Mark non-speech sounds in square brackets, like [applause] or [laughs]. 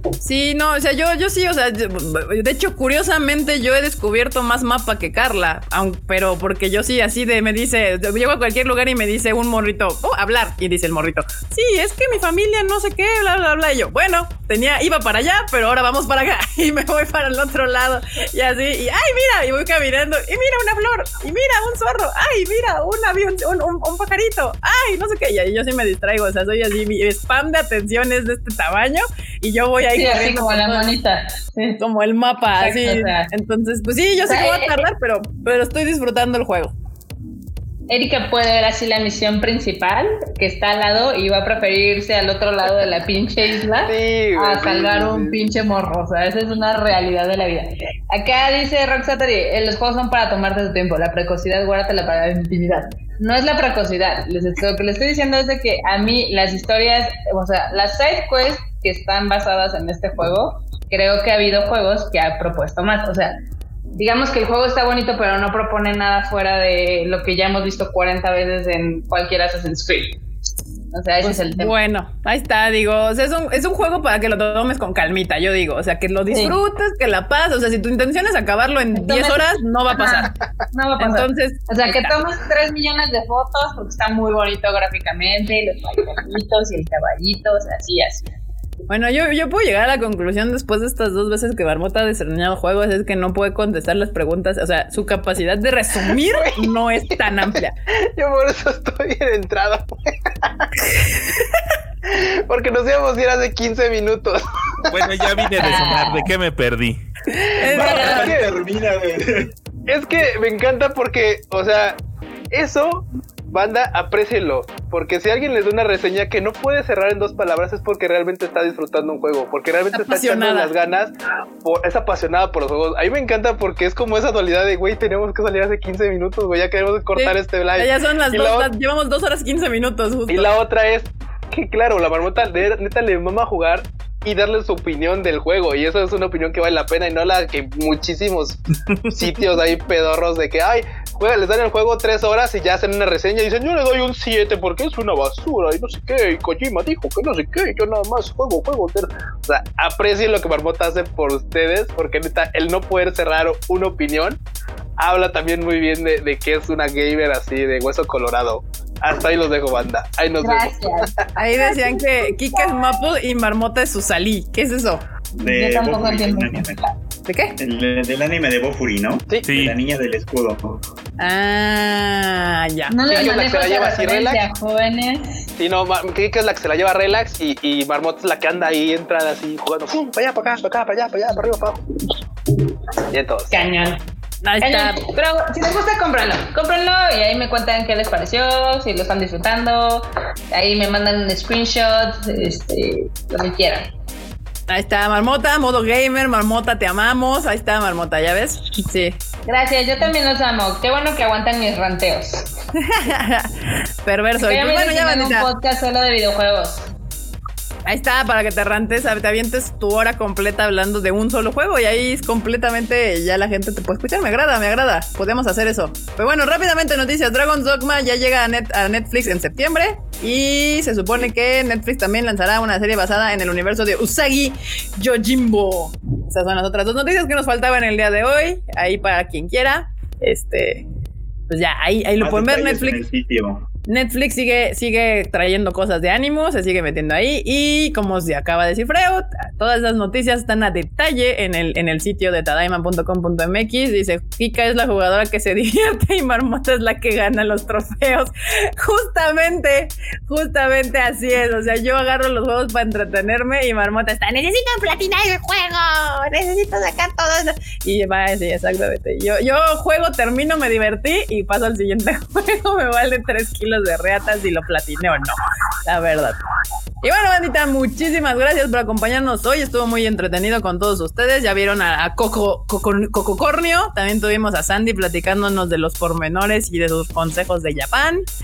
Sí, no, o sea, yo, yo sí, o sea, yo- de hecho, curiosamente yo he descubierto más mapa que Carla, pero porque yo sí, así de, me dice, llego a cualquier lugar y me dice un morrito, oh, hablar, y dice el morrito, sí, es que mi familia no sé qué, bla, bla, bla, y yo, bueno, tenía, iba para allá, pero ahora vamos para acá, [laughs] y me voy para el otro lado, y así, y ay, mira, y voy caminando, y mira una flor, y mira un zorro, ay, mira un avión, un, un, pajarito, ay, no sé qué, y yo sí me distraigo, o sea, soy así, mi spam de atención es de este tamaño, y yo voy ahí Sí, así como la. Sí. como el mapa, Exacto, así. o sea. Entonces, pues sí, yo sé que va a tardar, pero, pero estoy disfrutando el juego. Erika puede ver así la misión principal, que está al lado, y va a preferir irse al otro lado de la pinche isla [laughs] Sí, a salvar sí, un pinche morro. O sea, esa es una realidad de la vida. Acá dice Roxatari, eh, los juegos son para tomarte tu tiempo, la precocidad guárdatela para la intimidad. No es la precocidad, les, lo que les estoy diciendo es de que a mí las historias, o sea, las side quests que están basadas en este juego, creo que ha habido juegos que ha propuesto más. O sea, digamos que el juego está bonito, pero no propone nada fuera de lo que ya hemos visto 40 veces en cualquier Assassin's Creed. O sea, ese Pues, es el tema. bueno, ahí está, digo, o sea, es un, es un juego para que lo tomes con calmita, yo digo, o sea, que lo disfrutes, que la pases, o sea, si tu intención es acabarlo en Entonces- 10 horas, no va a pasar. No va a pasar. Entonces, o sea, que tomes 3 millones de fotos porque está muy bonito gráficamente, y los bailaritos y el caballito, o sea, así, así. Bueno, yo, yo puedo llegar a la conclusión después de estas dos veces que Marmota ha desarrollado juegos es que no puede contestar las preguntas, o sea, su capacidad de resumir [laughs] no es tan amplia. Yo por eso estoy en entrada. [laughs] Porque nos íbamos a ir hace 15 minutos. Bueno, ya vine de sonar. ¿De qué me perdí? Es termina, güey. Es que me encanta porque, o sea, eso, banda, aprécienlo. Porque si alguien les da una reseña que no puede cerrar en dos palabras es porque realmente está disfrutando un juego. Porque realmente Está echando las ganas. por- es apasionada por los juegos. A mí me encanta porque es como esa dualidad de, güey, tenemos que salir hace 15 minutos, güey, ya queremos cortar Sí. este live. Ya son las Y dos, la ot- las- llevamos dos horas 15 minutos justo. Y la otra es que, claro, la marmota neta le mama jugar y darle su opinión del juego. Y eso es una opinión que vale la pena y no la que muchísimos [laughs] sitios hay pedorros de que, ay, juega, les dan el juego tres horas y ya hacen una reseña y dicen, yo le doy un 7 porque es una basura y no sé qué. Y Kojima dijo que no sé qué. Yo nada más juego, juego. O sea, aprecien lo que Marmota hace por ustedes porque neta, el no poder cerrar una opinión habla también muy bien de, de que es una gamer así de hueso colorado. Hasta ahí los dejo, banda. Ahí nos vemos. Gracias. [laughs] Ahí decían que Kika es Maple y Marmota es Susalí. ¿Qué es eso? De Yo tampoco entiendo. ¿De qué? El- del anime de Bofuri, ¿no? Sí. De la niña del escudo. Ah, ya. No Sí, la que la esa lleva así, relax. jóvenes. Sí, no, Kika es la que se la lleva relax y, y Marmota es la que anda ahí, entra así jugando. ¡Pum! Para allá, para acá, para acá, para allá, para allá, para arriba, para abajo. Y entonces. Cañón. Ahí está. Cañón. Pero si les gusta, cómprenlo. Cómprenlo y ahí me cuentan qué les pareció, si lo están disfrutando. Ahí me mandan un screenshot, este, lo que quieran. Ahí está Marmota, modo gamer, Marmota, te amamos. Ahí está Marmota, ¿ya ves? Sí. Gracias, yo también los amo. Qué bueno que aguantan mis ranteos. [laughs] Perverso. Y pues bueno, ya un podcast solo de videojuegos. Ahí está, para que te rantes, te avientes tu hora completa hablando de un solo juego y ahí es completamente ya la gente te puede escuchar. Me agrada, me agrada. Podemos hacer eso. Pero bueno, rápidamente noticias. Dragon's Dogma ya llega a, Net- a Netflix en septiembre y se supone que Netflix también lanzará una serie basada en el universo de Usagi Yojimbo. Esas son las otras dos noticias que nos faltaban el día de hoy. Ahí para quien quiera. Este, pues ya, ahí, ahí lo Más pueden ver en Netflix. el sitio. Netflix sigue, sigue trayendo cosas de ánimo, se sigue metiendo ahí y como se acaba de decir Freud, todas esas noticias están a detalle en el, en el sitio de tadaima.com.mx. Dice, Kika es la jugadora que se [laughs] divierte y Marmota es la que gana los trofeos. [laughs] Justamente, justamente así es. O sea, yo agarro los juegos para entretenerme y Marmota está, necesito platinar el juego, necesito sacar todo eso. Y va así, exactamente. Yo, yo juego, termino, me divertí y paso al siguiente [laughs] juego. Me vale 3 kilos de reatas si lo platiné o no. La verdad. Y bueno, bandita, muchísimas gracias por acompañarnos hoy. Estuvo muy entretenido con todos ustedes. Ya vieron a, a Coco, Coco, Coco Cornio. También tuvimos a Sandy platicándonos de los pormenores y de sus consejos de Japón.